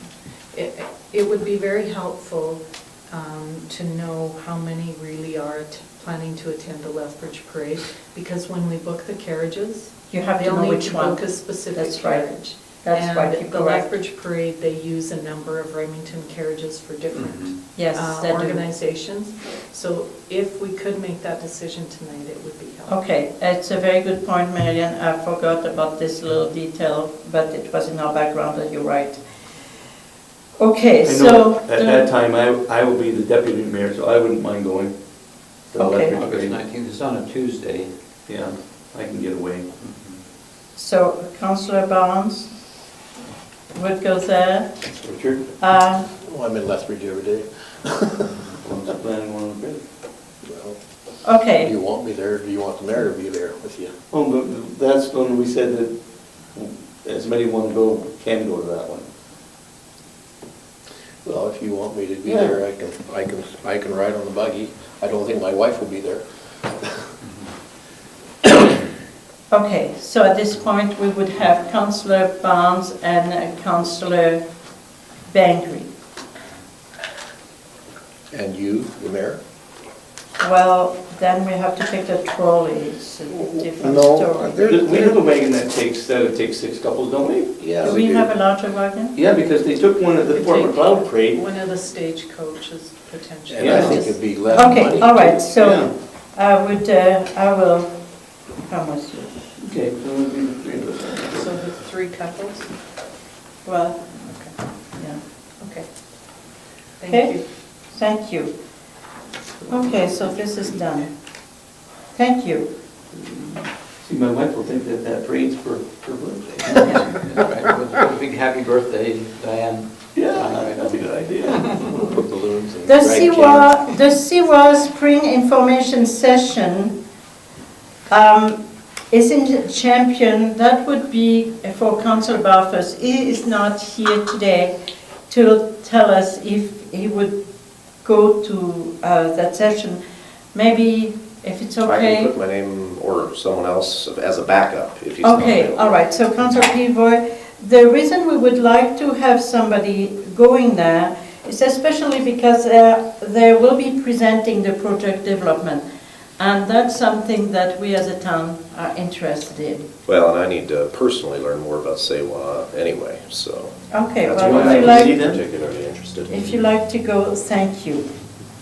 It, it would be very helpful um, to know how many really are t- planning to attend the Lethbridge Parade, because when we book the carriages, You have to know which They only one. book a specific That's right. carriage. That's right, you're And the correct. Lethbridge Parade, they use a number of Remington carriages for Mhm. Mm-hmm. different Yes, uh, they do. organizations. So if we could make that decision tonight, it would be helpful. Okay, it's a very good point, Marian. I forgot about this little detail, but it was in our background that you're right. Okay, I know so. uh, At that time, I, I will be the deputy mayor, so I wouldn't mind going. to the Okay. Lethbridge August Parade. 19th, it's on a Tuesday. Yeah, I can get away. So Councillor Barnes would go there. Richard? Uh, Well, I'm in Lethbridge every day. When's the plan on the bid? Well, Do Okay, you want me there, do you want the mayor to be there with you? Oh, but that's when we said that as many want go, can go to that one. Well, if you want me to be Yeah. there, I can, I can, I can ride on the buggy. I don't think my wife will be there. okay, so at this point, we would have Councillor Barnes and uh, Councillor Bangery. And you, the mayor? Well, then we have to pick the trolley, it's a different No, uh, story. there- We have a wagon that takes, that takes six couples, don't we? Yeah, Do we have a larger wagon? Yeah, because they took one at the They Fort take- McLeod parade. One of the stagecoaches potentially. And I Yeah. think it'd be less money. Okay, all right, Yeah. so I would, uh, I will, how much? Okay, then we'll be the three of us. So the three couples? Well, yeah, Okay. Okay. Thank you. thank you. Okay, so this is done. Thank you. See, my wife will think that that parade's for her birthday. Right, with a Big happy birthday, Diane. Yeah, that's a good idea. Put balloons and The drag cans. Siwa, the Siwa Spring Information Session um, is in Champion, that would be for Council Barfus. He is not here today to tell us if he would go to uh, that session. Maybe if it's I can put okay. my name or someone else as a backup if he's not Okay, available. all right, so Council Pivoy, the reason we would like to have somebody going there is especially because uh, they will be presenting the project development. And that's something that we as a town are interested in. Well, and I need to personally learn more about Sewa anyway, so. Okay, that's well, why if I'm you see like, them. Particularly interested. if you like to go, thank you.